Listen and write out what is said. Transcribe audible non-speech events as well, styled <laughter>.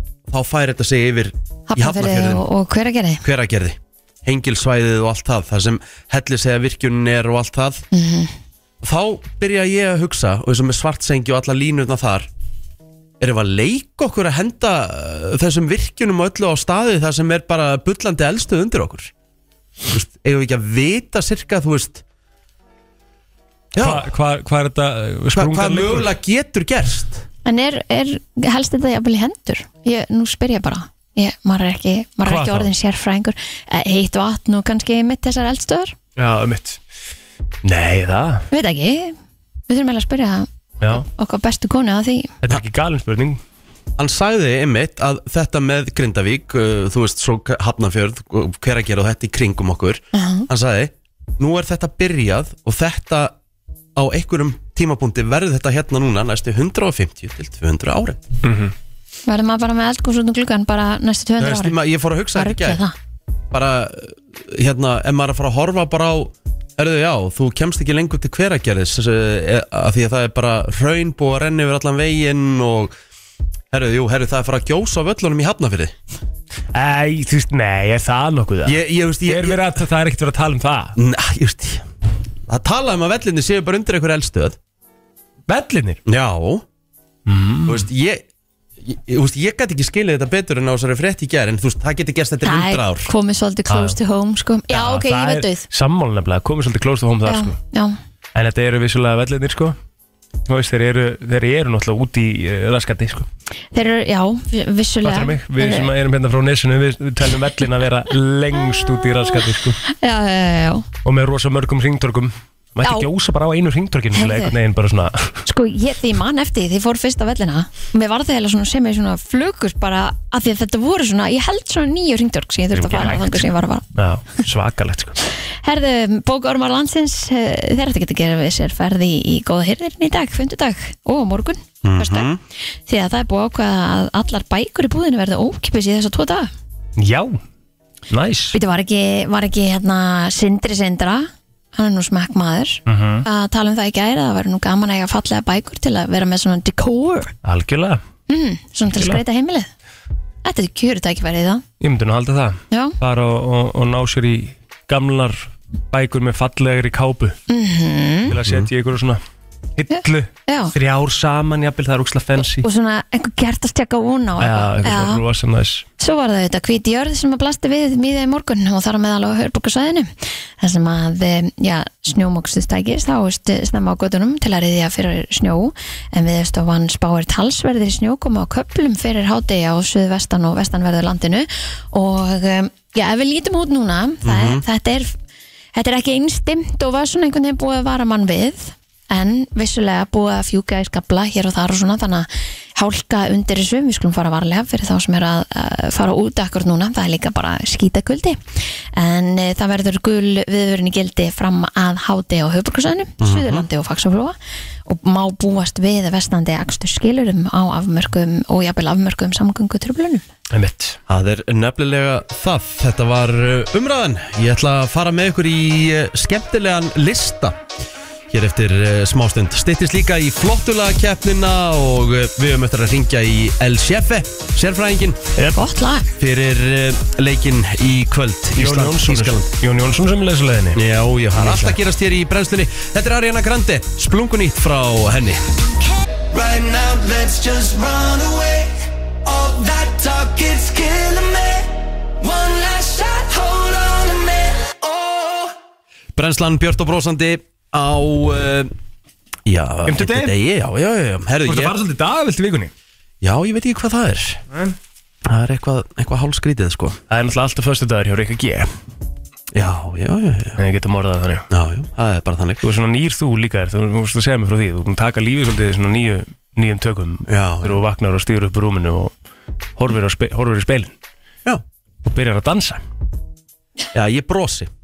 þá fær þetta sig yfir í Hafnafjörði hafnafjörðin, og, og hver að gera þið? hveragerði hengilsvæðið og allt það, það sem hellir segja virkjunin er og allt það -hmm. þá byrja ég að hugsa og þessum með svartsengi og alla línutna þar erum við að leika okkur að henda uh, þessum virkjunum og öllu á staði þar sem er bara bullandi elstuð undir okkur Þú veist, eigum við ekki að vita sirka, þú veist Já, Hva- hva, Hvað hva er þetta hvað sprungan leikur? mögulega getur gerst En er, er helst þetta jafnvel í hendur? Ég, nú spyr ég bara ég, maður er ekki, maður er Hvað ekki þá? orðin sérfræðingur Eh, heitt vatn og kannski mitt þessar eldstöðar Já, mitt Nei, það Ég veit ekki, við þurfum eiginlega að spyrja Já, okkar bestu konu að því þetta er ekki galin spurning Hann sagði einmitt að þetta með Grindavík, uh, þú veist, svo Hafnarfjörð, uh, hver að gera þetta í kringum okkur Hann sagði, nú er þetta byrjað og þetta á einhverjum tímapunkti verður þetta hérna núna næstu 150 til 200 ári verður maður bara með eldgóðs út um gluggan bara næstu 200 ári Ég fór að hugsa að þetta ruggja í gær. það bara, uh, hérna, ef maður er að fara að horfa bara á Erðu, já, þú kemst ekki lengur til hveragerðis eh, af því að það er bara hraun búið að renna yfir allan veginn og herðu, jú, herðu, það er að fara að gjósa á völlunum í Hafnafyrði Æ, þú veist, nei, er það nokkuð það? Ég, ég, veist, ég, er ég, verið að, það er ekkert verið að tala um það Næ, ég veist Það tala um að vellinni séu bara undir einhver eldstöð Vellinir Já Þú veist, ég Ég, ég, þú veist, ég gæti ekki skilið þetta betur en á þessari frétt í gær en þú veist, það geti gerst þetta í Það 100 ár er komið svolítið close to home sko. Já, ok, ég veit auð Sammál nefnilega, komið svolítið close to home þar já, sko. já. En þetta eru vissulega vellinir sko Þú veist, þeir eru, þeir eru náttúrulega út í uh, raskati sko Þeir eru, já, vi- vissulega Fattar mig, við Þeir- sem erum hérna frá nesinu Við, við teljum vellin að vera lengst út í raskati sko Já, já, já, já Og með rosa mörgum ringtorkum Mætti Já. ekki ósa bara á einu ringdrökinu Heyrðu. einhvern veginn bara svona <laughs> Sko, ég, því ég man eftir, því ég fór fyrst á vellina Mér var það heila svona sem ég svona flugur bara að því að þetta voru svona, ég held svona nýju ringdörg sem ég þurfti að fara á þangar sem ég var að fara já, svakalegt sko. Herðu, bókormar landsins eh, þeir ætti ekki að gera við sér ferði í góða hirðirinn í dag, fundudag og á morgun, mm því að það er búið að ákveða að allar bækur í búðinu verði ókipis í þessa tvo daga Já, næs Býtu, var ekki, var ekki hérna Sindri Sindra hann er nú smekk maður að tala um það í gæri, það verður nú gaman að eiga fallega bækur til að vera með svona decor Algjörlega, svona til að Algjörlega. skreita heimilið Þetta er kjöru tækifæri í það ég myndi nú halda það Já, Fara og, og, og ná sér í gamlar bækur með fallegri kápu Til að setja í ykkur svona hillu já Mhm. Þrjár saman, jafnvel, það er úkslega fancy og svona einhver gert að stjaka ón á Já, eitthvað. eitthvað svona rosa næs Svo var það auðvitað hvít jörð sem að blasti við mýða í morgun og þar á meðal á hörbúkarsæðinu þar sem að eh, já, snjómokstuð stækist þá er stu- snemma á gödunum til að riðja fyrir snjó en við stofan spáir talsverðir snjókoma á köplum fyrir hádegi á suðvestan og vestanverðu landinu og eh, já, ef við lítum út núna það, er- þetta, er, þetta er ekki einstimt og var svona einhvern veginn búið að vara mann við en vissulega búið að fjúka í skabla hér og þar og svona þannig að hálka undir þessu, við skulum fara varlega fyrir þá sem er að, að fara út akkur núna það er líka bara skítakuldi en e, það verður gul viðvörun í gildi fram að háti á höfbruksöðinu Suðurlandi og Faxaflóa og má búast við vestandi akstur skilurum á afmörkum og jafnvel afmörkum samgöngu tröflunum Einmitt. Það er nefnilega það, þetta var uh, umræðan Ég ætla að fara með ykkur í uh, skemmtilegan lista Hér eftir uh, smástund Stittist líka í flottulega keppnina og uh, við höfum eftir að ringja í El Sjefe, sérfræðingin Gott lag, Fyrir uh, leikin í kvöld Jón Ísland, Jónsson Ískaland Jón Jónsson sem lesa leðinni Já, já, það er alltaf að gerast hér í brennslunni Þetta er Ariana Grande, splungunýtt frá henni Right now let's just run away All that talk it's killing me One last shot, hold on a minute Oh Brennslan Björn og Brósandi á uh, Já, Fimmtu degi? degi, Já, já, já, já. Herðu, Þú ert að ég, fara svolítið dagvilt í vikunni já, ég veit ekki hvað það er Það er eitthvað, eitthvað hálskrítið sko Það er náttúrulega alltaf föstu dagur hjá Rikka G Já, já, já, já, En ég geta morðað þannig já, já það er bara þannig Þú er svona nýr þú líka þér, þú þú veist að segja mér frá því Þú erum taka lífið svolítið í svona nýju, nýjum tökum Já. Þegar þú vaknar og stýr upp úr rúminu og horfir, á spe, horfir í speilin Já, og byrjar að dansa já ég brosi